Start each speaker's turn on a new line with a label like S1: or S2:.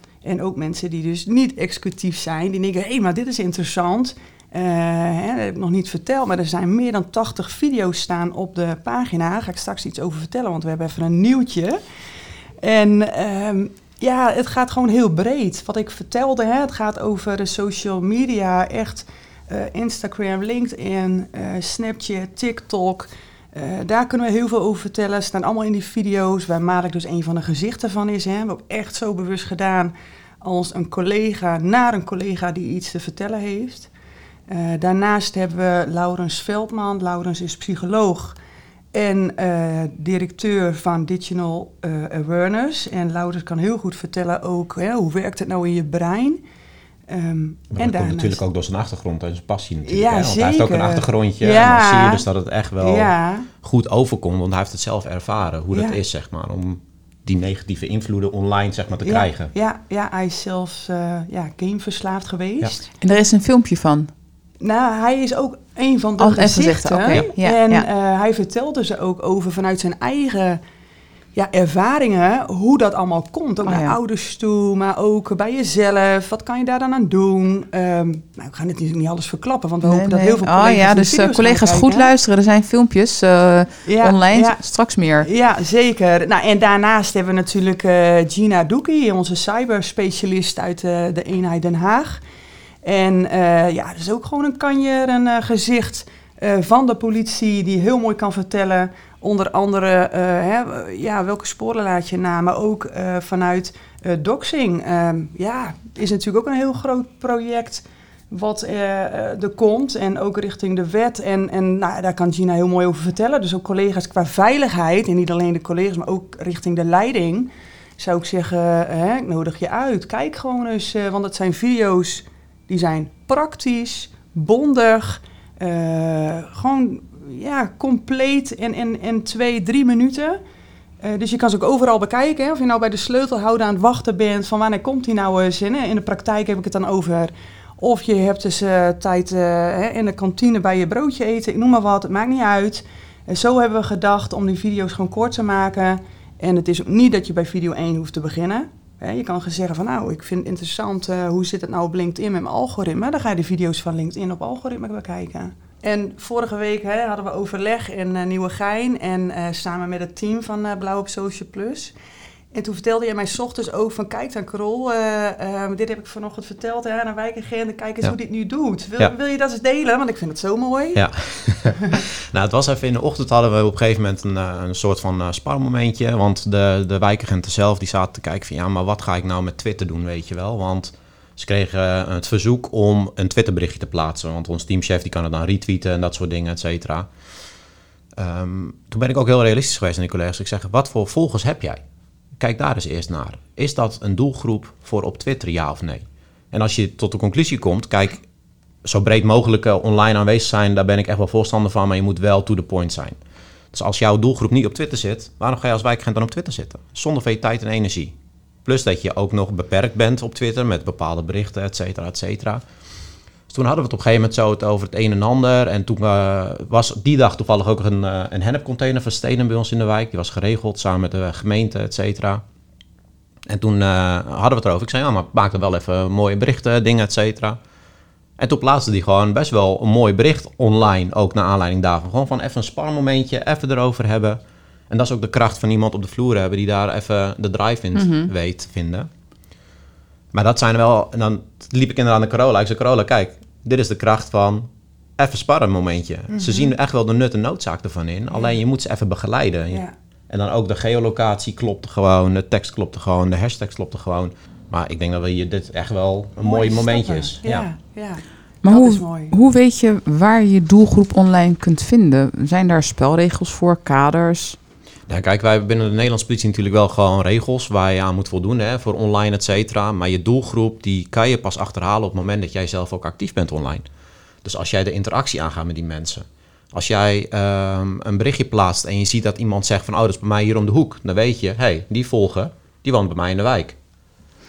S1: En ook mensen die dus niet executief zijn, die denken, hé, hey, maar dit is interessant. Eh, hè, dat heb ik nog niet verteld, maar er zijn meer dan 80 video's staan op de pagina. Daar ga ik straks iets over vertellen, want we hebben even een nieuwtje. En ehm, ja, het gaat gewoon heel breed. Wat ik vertelde, hè, het gaat over de social media, echt eh, Instagram, LinkedIn, eh, Snapchat, TikTok. Daar kunnen we heel veel over vertellen. staan allemaal in die video's, waar Marek dus een van de gezichten van is. Hè. We hebben ook echt zo bewust gedaan als een collega naar een collega die iets te vertellen heeft. Eh, daarnaast hebben we Laurens Veldman. Laurens is psycholoog en eh, directeur van Digital eh, Awareness. En Laurens kan heel goed vertellen ook hè, hoe werkt het nou in je brein. Ehm,
S2: Maar
S1: en
S2: dat komt natuurlijk ook door zijn achtergrond en zijn passie natuurlijk.
S1: Ja,
S2: hè? Want hij heeft ook een achtergrondje.
S1: Ja.
S2: En dan zie je dus dat het echt wel
S1: Ja,
S2: goed overkomt. Want hij heeft het zelf ervaren, hoe dat is, zeg maar. Om die negatieve invloeden online, zeg maar, te
S1: ja,
S2: krijgen.
S1: Ja, ja, hij is zelfs eh, ja, gameverslaafd geweest.
S3: En er is een filmpje van.
S1: Nou, hij is ook een van de
S3: Oh,
S1: gezichten.
S3: Ja,
S1: en
S3: ja.
S1: eh, hij vertelde ze ook over vanuit zijn eigen ja, ervaringen, hoe dat allemaal komt. Ook
S3: Oh,
S1: naar
S3: ja.
S1: ouders toe, maar ook bij jezelf. Wat kan je daar dan aan doen? Ehm, nou, ik ga natuurlijk niet alles verklappen, want we
S3: Nee,
S1: hopen dat heel veel collega's
S3: Oh ja, dus eh,
S1: gaan
S3: collega's goed luisteren. Er zijn filmpjes eh,
S1: Ja,
S3: online.
S1: ja.
S3: Straks meer.
S1: Ja, zeker. Nou, en daarnaast hebben we natuurlijk Gina Doekie, onze cyberspecialist uit de eenheid Den Haag. En eh, ja, is ook gewoon een kanjer, een eh, gezicht eh, van de politie die heel mooi kan vertellen, onder andere hè, ja, welke sporen laat je na, maar ook vanuit doxing. Ehm, ja, is natuurlijk ook een heel groot project wat er komt en ook richting de wet. En, en nou, daar kan Gina heel mooi over vertellen. Dus ook collega's qua veiligheid, en niet alleen de collega's, maar ook richting de leiding zou ik zeggen, hè, ik nodig je uit. Kijk gewoon eens, uh, want het zijn video's die zijn praktisch, bondig, uh, gewoon ja, compleet in, in, in twee, drie minuten. Uh, dus je kan ze ook overal bekijken. Hè? Of je nou bij de sleutelhouder aan het wachten bent van wanneer komt die nou eens in. In de praktijk heb ik het dan over. Of je hebt dus tijd in de kantine bij je broodje eten. Ik noem maar wat, het maakt niet uit. zo hebben we gedacht om die video's gewoon kort te maken. En het is ook niet dat je bij video 1 hoeft te beginnen. Je kan zeggen van nou, ik vind het interessant, uh, hoe zit het nou op LinkedIn met mijn algoritme? Dan ga je de video's van LinkedIn op algoritme bekijken. En vorige week hè, hadden we overleg in uh, Nieuwegein en uh, samen met het team van Blauw op Social Plus. En toen vertelde je mij s ochtends ook van, kijk dan Krol, uh, dit heb ik vanochtend verteld hè, aan een wijkagent. Kijk eens hoe dit nu doet. Wil, wil je dat eens delen? Want ik vind het zo mooi.
S2: Ja. nou, het was even in de ochtend hadden we op een gegeven moment een, eh, een soort van uh, sparmomentje. Want de, de wijkagenten zelf, die zaten te kijken van, ja, maar wat ga ik nou met Twitter doen, weet je wel? Want ze kregen het verzoek om een Twitterberichtje te plaatsen. Want ons teamchef die kan het dan retweeten en dat soort dingen, et cetera. Ehm, toen ben ik ook heel realistisch geweest aan die collega's. Ik zeg, wat voor volgers heb jij? Kijk daar eens eerst naar. Is dat een doelgroep voor op Twitter, ja of nee? En als je tot de conclusie komt, kijk, zo breed mogelijk eh, online aanwezig zijn, daar ben ik echt wel voorstander van, maar je moet wel to the point zijn. Dus als jouw doelgroep niet op Twitter zit, waarom ga je als wijkagent dan op Twitter zitten? Zonder veel tijd en energie. Plus dat je ook nog beperkt bent op Twitter met bepaalde berichten, et cetera, et cetera. Dus toen hadden we het op een gegeven moment zo over het een en ander. En toen uh, was die dag toevallig ook een, uh, een hennepcontainer van stenen bij ons in de wijk. Die was geregeld samen met de gemeente, et cetera. En toen uh, hadden we het erover. Ik zei, ja, maar maak er wel even mooie berichten, dingen, et cetera. En toen plaatste die gewoon best wel een mooi bericht online, ook naar aanleiding daarvan. Gewoon van even een sparmomentje, even erover hebben. En dat is ook de kracht van iemand op de vloer hebben die daar even de drive in mm weet vinden. Maar dat zijn wel, en dan liep ik inderdaad aan de Corolla. Ik zei, Corolla, kijk, dit is de kracht van even sparren een momentje. Ze mhm. zien echt wel de nut en noodzaak ervan in. Alleen je moet ze even begeleiden. Ja. En dan ook de geolocatie klopte gewoon, de tekst klopte gewoon, de hashtags klopte gewoon. Maar ik denk dat we hier dit echt wel een mooi momentje is.
S1: Ja, ja.
S3: Maar hoe, hoe weet je waar je doelgroep online kunt vinden? Zijn daar spelregels voor, kaders?
S2: Ja, kijk, wij hebben binnen de Nederlandse politie natuurlijk wel gewoon regels waar je aan moet voldoen hè, voor online, et cetera. Maar je doelgroep, die kan je pas achterhalen op het moment dat jij zelf ook actief bent online. Dus als jij de interactie aangaat met die mensen. Als jij ehm, een berichtje plaatst en je ziet dat iemand zegt van... oh, dat is bij mij hier om de hoek. Dan weet je, hé, hey, die volgen, die woont bij mij in de wijk.